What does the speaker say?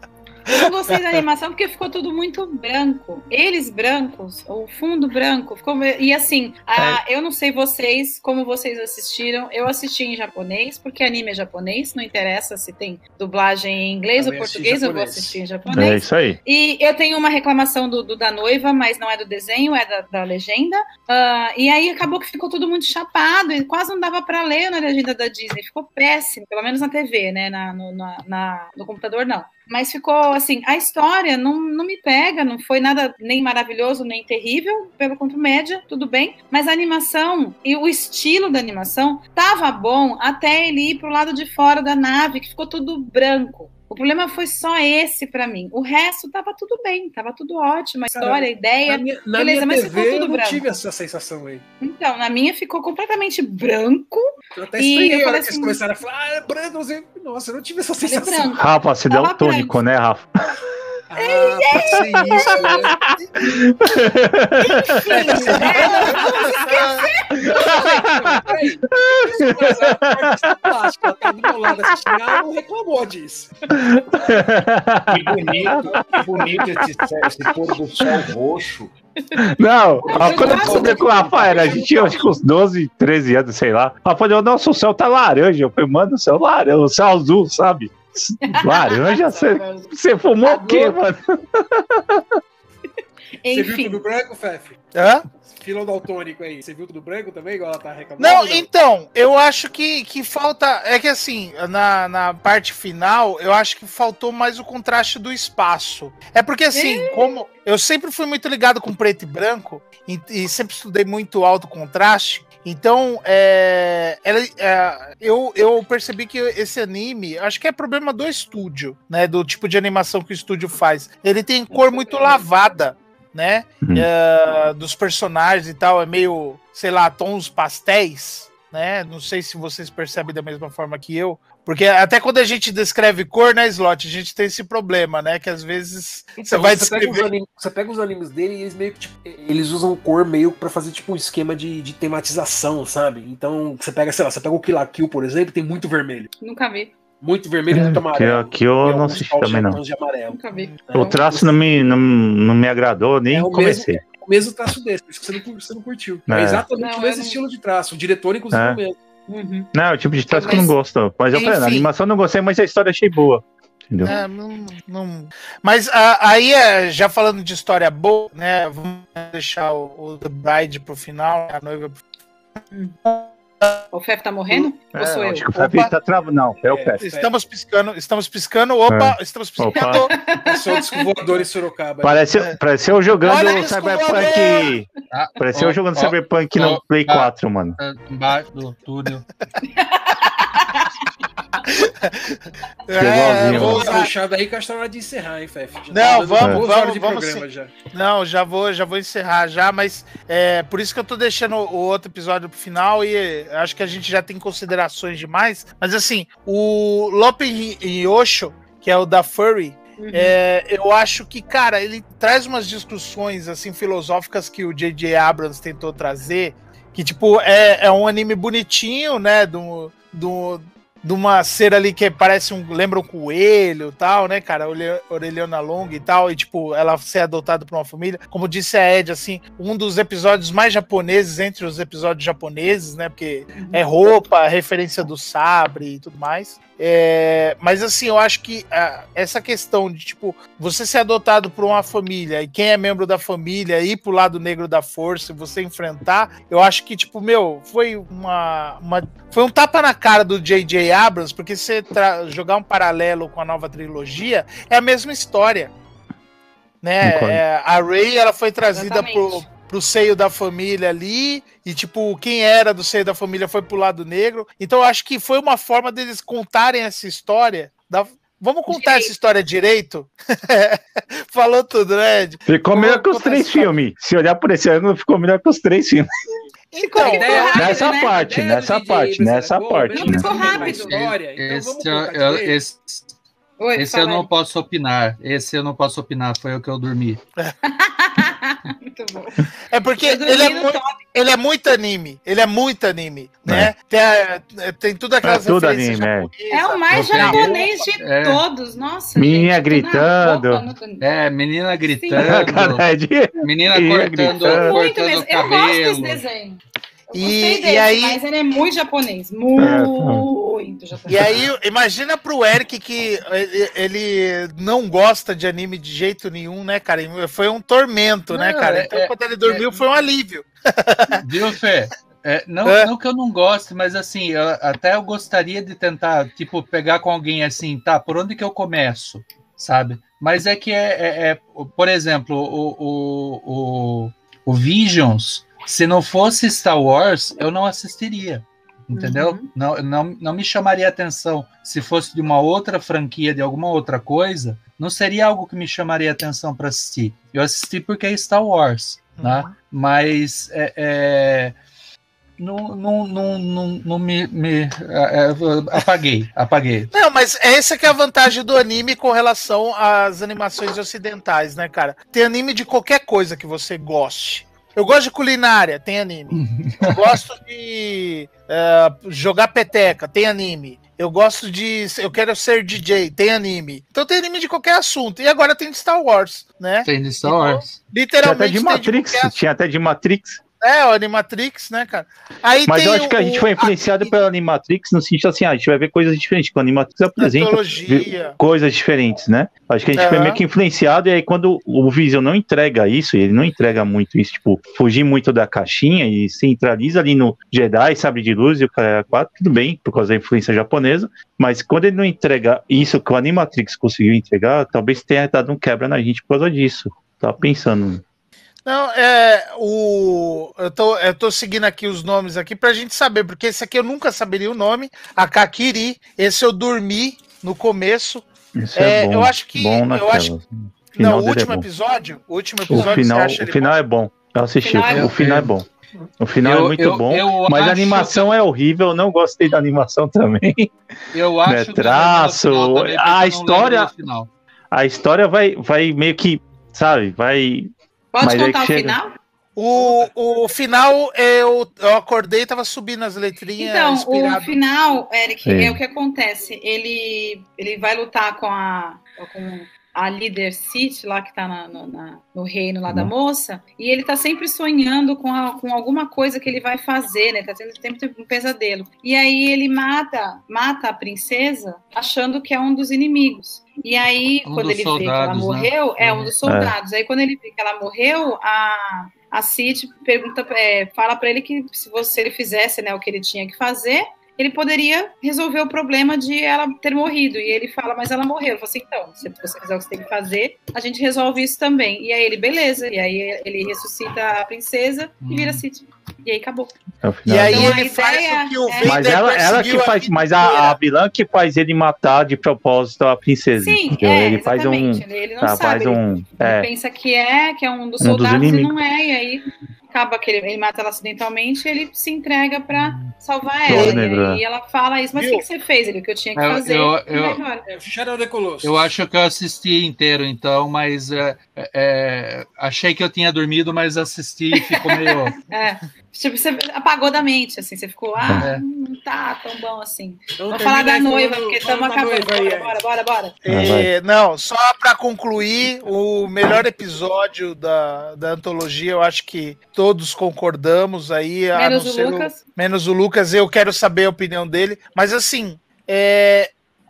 Eu não gostei da animação porque ficou tudo muito branco. Eles brancos, o fundo branco, ficou. E assim, a, é. eu não sei vocês, como vocês assistiram. Eu assisti em japonês, porque anime é japonês, não interessa se tem dublagem em inglês ou português, eu vou assistir em japonês. É isso aí. E eu tenho uma reclamação do, do da noiva, mas não é do desenho, é da, da legenda. Uh, e aí acabou que ficou tudo muito chapado e quase não dava para ler na legenda da Disney. Ficou péssimo, pelo menos na TV, né? Na, no, na, na, no computador, não. Mas ficou assim, a história não, não me pega, não foi nada nem maravilhoso, nem terrível, pelo quanto média, tudo bem. Mas a animação e o estilo da animação tava bom até ele ir pro lado de fora da nave, que ficou tudo branco. O problema foi só esse para mim. O resto tava tudo bem, tava tudo ótimo, a história, Cara, a ideia. Na minha, na beleza, minha mas TV, ficou tudo eu não branco. tive essa sensação aí. Então, na minha ficou completamente branco. Eu até estranhei a hora assim, que eles começaram a falar, ah, é branco. Nossa, eu não tive essa sensação. Rafa, você deu tônico, né, Rafa? Ah, pode isso, né? Enfim, Ela não reclamou disso. Que bonito, que bonito esse, esse pôr do sol roxo. Não, quando eu descobri com o Rafael, a gente tinha acho que uns 12, 13 anos, sei lá. Rafael falou, nossa, o céu tá laranja. Eu falei, mano, o céu laranja, o céu azul, sabe? Laranja, você fumou o quê, mano? Você viu tudo branco, Fefe? Hã? Fila daltônico aí. Você viu tudo branco também, igual ela tá reclamando? Não, então, eu acho que, que falta. É que assim, na, na parte final, eu acho que faltou mais o contraste do espaço. É porque assim, como eu sempre fui muito ligado com preto e branco, e, e sempre estudei muito alto contraste, então, é, ela, é, eu, eu percebi que esse anime, acho que é problema do estúdio, né? Do tipo de animação que o estúdio faz. Ele tem cor muito lavada, né? Uhum. É, dos personagens e tal, é meio, sei lá, tons pastéis, né? Não sei se vocês percebem da mesma forma que eu, porque até quando a gente descreve cor, né, Slot, a gente tem esse problema, né? Que às vezes então, você vai descrever. Pega animes, você pega os animes dele e eles meio que tipo, eles usam cor meio para fazer tipo um esquema de, de tematização, sabe? Então você pega, sei lá, você pega o Kill la Kill, por exemplo, tem muito vermelho. Nunca vi. Muito vermelho e muito amarelo. Que, que eu não assisti também, não. Nunca vi. O traço não me, não, não me agradou, nem é comecei. Mesmo, o mesmo traço desse, por isso que você não, você não curtiu. É, é exatamente não, o mesmo não... estilo de traço. O diretor, inclusive, é. o mesmo. Uhum. Não, é o tipo de traço mas, que eu não gosto. Mas eu falei, a animação não gostei, mas a história achei boa. Entendeu? É, não, não... Mas a, aí, é, já falando de história boa, né? Vamos deixar o, o The Bride pro final, a noiva pro final. O Fef tá morrendo? É, Ou sou eu? Acho que o Fef tá travando. Não, é o Fef. Estamos piscando, estamos piscando. Opa, é. estamos piscando. Passou o voador em Sorocaba. Parece, é. Pareceu jogando Olha, Cyberpunk. Ah, pareceu ó, jogando ó, Cyberpunk ó, no Play ó, 4, mano. Embaixo do túnel. é, vou puxar daí que a hora de encerrar, hein, Fef? Não, vamos, vamos, vamos já. Não, já vou, já vou encerrar já, mas é por isso que eu tô deixando o outro episódio pro final e acho que a gente já tem considerações demais. Mas assim, o Lopen Yosho, que é o da Furry, Uhum. É, eu acho que, cara, ele traz umas discussões assim filosóficas que o J.J. Abrams tentou trazer, que tipo é, é um anime bonitinho, né, do, do de uma cera ali que parece um. lembra um coelho tal, né, cara? Orelhona longa e tal, e tipo, ela ser adotada por uma família. Como disse a Ed, assim, um dos episódios mais japoneses entre os episódios japoneses, né? Porque é roupa, referência do sabre e tudo mais. É, mas assim, eu acho que uh, essa questão de tipo você ser adotado por uma família e quem é membro da família ir pro lado negro da força e você enfrentar, eu acho que tipo meu foi uma, uma foi um tapa na cara do J.J. Abrams porque você jogar um paralelo com a nova trilogia é a mesma história, né? É, a Ray ela foi trazida pro pro seio da família ali, e tipo, quem era do seio da família foi pro lado negro. Então eu acho que foi uma forma deles contarem essa história. Da... Vamos contar direito. essa história direito? Falou tudo, né? Ed? Ficou melhor que os três filmes. Se olhar por esse ângulo, ficou melhor que os três filmes. Então, rápido, nessa né? parte, nessa parte, nessa parte. Não ficou rápido. História, então esse, eu, esse, Oi, esse eu não posso opinar. Esse eu não posso opinar. Foi o que eu dormi. muito bom. É porque ele é, muito, ele é muito anime. Ele é muito anime, né? É. Tem, a, tem tudo aquelas é tudo anime, é. é o mais japonês de é. todos. Nossa. Menina gente, gritando. É, menina gritando. menina cortando, cortando o cabelo. Eu gosto desse desenho. E, desse, e aí, mas ele é muito japonês, muito japonês. E aí, imagina pro Eric que ele, ele, não gosta de anime de jeito nenhum, né, cara? Foi um tormento, né, não, né, cara? Então, é, quando ele dormiu, é, foi um alívio. Viu, Fê? É, não, é. não que eu não goste, mas assim, eu, até eu gostaria de tentar, tipo, pegar com alguém assim, tá, por onde que eu começo, sabe? Mas é que é, é, é por exemplo, o, o, o, o Visions, se não fosse Star Wars, eu não assistiria. Entendeu? Uhum. Não, não, não me chamaria atenção. Se fosse de uma outra franquia, de alguma outra coisa, não seria algo que me chamaria atenção para assistir. Eu assisti porque é Star Wars, né? uhum. né? Mas é, é, não, não, não, não, não me, me é, é apaguei, apaguei. Não, mas essa que é a vantagem do anime com relação às animações ocidentais, né, cara? Tem anime de qualquer coisa que você goste. Eu gosto de culinária, tem anime. Eu gosto de uh, jogar peteca, tem anime. Eu gosto de. Eu quero ser DJ, tem anime. Então tem anime de qualquer assunto. E agora tem de Star Wars, né? Tem de Star Wars. Então, literalmente. Tinha até de Matrix. De tinha até de Matrix. É, o Animatrix, né, cara? Aí Mas eu acho o, que a gente foi influenciado a... pela Animatrix no sentido assim, ah, a gente vai ver coisas diferentes. Com a Animatrix apresenta coisas diferentes, né? Acho que a gente uhum. foi meio que influenciado, e aí quando o Vision não entrega isso, e ele não entrega muito isso, tipo, fugir muito da caixinha e centraliza ali no Jedi, sabe de luz e o cara 4, tudo bem, por causa da influência japonesa, mas quando ele não entrega isso que o Animatrix conseguiu entregar, talvez tenha dado um quebra na gente por causa disso. Tava pensando. Não, é o. Eu tô, eu tô seguindo aqui os nomes aqui pra gente saber, porque esse aqui eu nunca saberia o nome. A Kakiri, esse eu dormi no começo. Isso é, é bom, eu acho que. Bom eu acho, não, o último é episódio. O último episódio. O final, o final bom? é bom. Eu assisti. O final, é, o final é bom. O final eu, é muito eu, bom, eu mas a animação que... é horrível. Eu não gostei da animação também. Eu acho né, traço, a história, a história vai, vai meio que, sabe, vai Pode Mas contar o chega... final? O, o final, eu, eu acordei e tava subindo as letrinhas. Então, inspirado. o final, Eric, é. é o que acontece. Ele, ele vai lutar com a. Com a líder City lá que tá na, no, na, no, reino lá da uhum. moça, e ele tá sempre sonhando com, a, com alguma coisa que ele vai fazer, né? Tá tendo sempre um pesadelo. E aí ele mata, mata a princesa achando que é um dos inimigos. E aí, um quando ele soldados, vê que ela né? morreu, né? é um dos soldados. É. Aí, quando ele vê que ela morreu, a, a Cid pergunta, é, fala para ele que se você ele fizesse né, o que ele tinha que fazer, ele poderia resolver o problema de ela ter morrido. E ele fala, mas ela morreu. Eu falo assim, então, se você fizer o que você tem que fazer, a gente resolve isso também. E aí ele, beleza. E aí ele ressuscita a princesa hum. e vira hum. Cid. E aí acabou. É e aí então, ele faz o que o é... Mas ela, ela que faz, mas a, a vilã que faz ele matar de propósito a princesa. Sim, é, ele faz um, ele não tá, sabe, faz um, ele, é, pensa que é, que é um dos soldados um dos e não é, e aí acaba que ele, ele mata ela acidentalmente ele se entrega para salvar ela. e, ela fala isso, mas o que, que, você fez? Ele, o que eu tinha que fazer. Eu, eu, eu, eu acho que eu assisti inteiro, então, mas é, é, achei que eu tinha dormido, mas assisti e ficou meio. é. Tipo, você apagou da mente, assim, você ficou, ah, é. não tá tão bom assim. Então, Vamos falar da noiva, porque estamos acabando. Bora, bora, bora, bora. É, não, só para concluir, o melhor episódio da, da antologia, eu acho que todos concordamos aí. Menos o Lucas. O, menos o Lucas, eu quero saber a opinião dele. Mas assim, é,